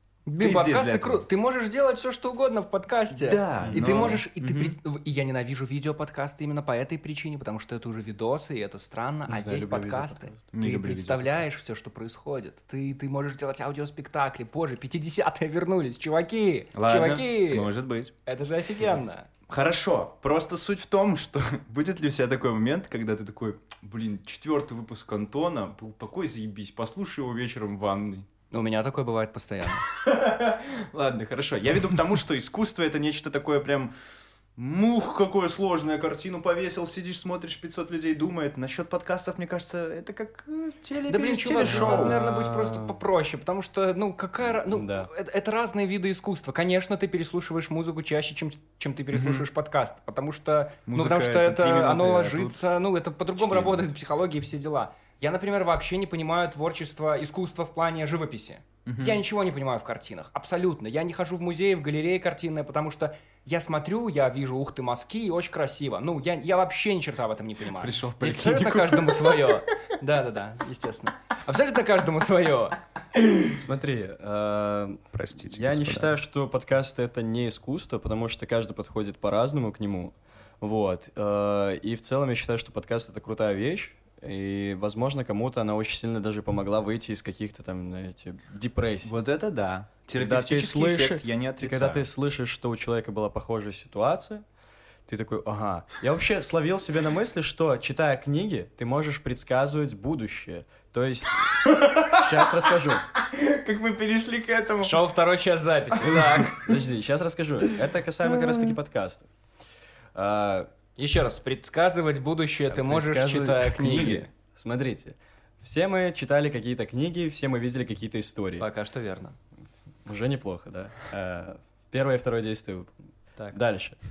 Блин, подкасты круто. Ты можешь делать все, что угодно в подкасте. Да, И ты но- можешь... И, ты Мгм. при- и я ненавижу видеоподкасты именно по этой причине, потому что это уже видосы, и это странно. Не а здесь подкасты. Не ты представляешь все, что происходит. Ты, ты можешь делать аудиоспектакли. Позже, 50-е вернулись. Чуваки, Ладно, чуваки, может быть. это же офигенно. Хорошо, просто суть в том, что будет ли у тебя такой момент, когда ты такой, блин, четвертый выпуск Антона был такой заебись, послушай его вечером в ванной. У меня такое бывает постоянно. Ладно, хорошо. Я веду к тому, что искусство это нечто такое прям... Мух, какое сложное, картину повесил, сидишь, смотришь, 500 людей думает. Насчет подкастов, мне кажется, это как э, теле- Да блин, чувак, здесь надо, наверное, быть просто попроще, потому что, ну, какая... Ну, Да. это, это разные виды искусства. Конечно, ты переслушиваешь музыку чаще, чем, чем ты переслушиваешь подкаст, потому что, ну, Музыка потому что это это, минуты, оно а ложится, ну, это по-другому работает психология и все дела. Я, например, вообще не понимаю творчество, искусство в плане живописи. Я ничего не понимаю в картинах, абсолютно. Я не хожу в музеи, в галереи картинные, потому что я смотрю, я вижу, ух ты, мазки, и очень красиво. Ну, я, я вообще ни черта в этом не понимаю. Пришел в Абсолютно каждому свое. Да-да-да, естественно. Абсолютно каждому свое. Смотри, э, Простите, я не считаю, что подкасты это не искусство, потому что каждый подходит по-разному к нему. Вот. э, И в целом я считаю, что подкаст это крутая вещь. И, возможно, кому-то она очень сильно даже помогла выйти из каких-то там, знаете, депрессий. Вот это да. Когда ты Терапевтический слышишь- эффект я не отрицаю. когда ты слышишь, что у человека была похожая ситуация, ты такой, ага. Я вообще словил себе на мысли, что, читая книги, ты можешь предсказывать будущее. То есть, сейчас расскажу. Как мы перешли к этому. Шел второй час записи. Так. Подожди, сейчас расскажу. Это касаемо как раз-таки подкастов. Еще раз, предсказывать будущее ты можешь, читая книги. Смотрите, все мы читали какие-то книги, все мы видели какие-то истории. Пока что верно. Уже неплохо, да. А, Первое и второе действие. Так. Дальше.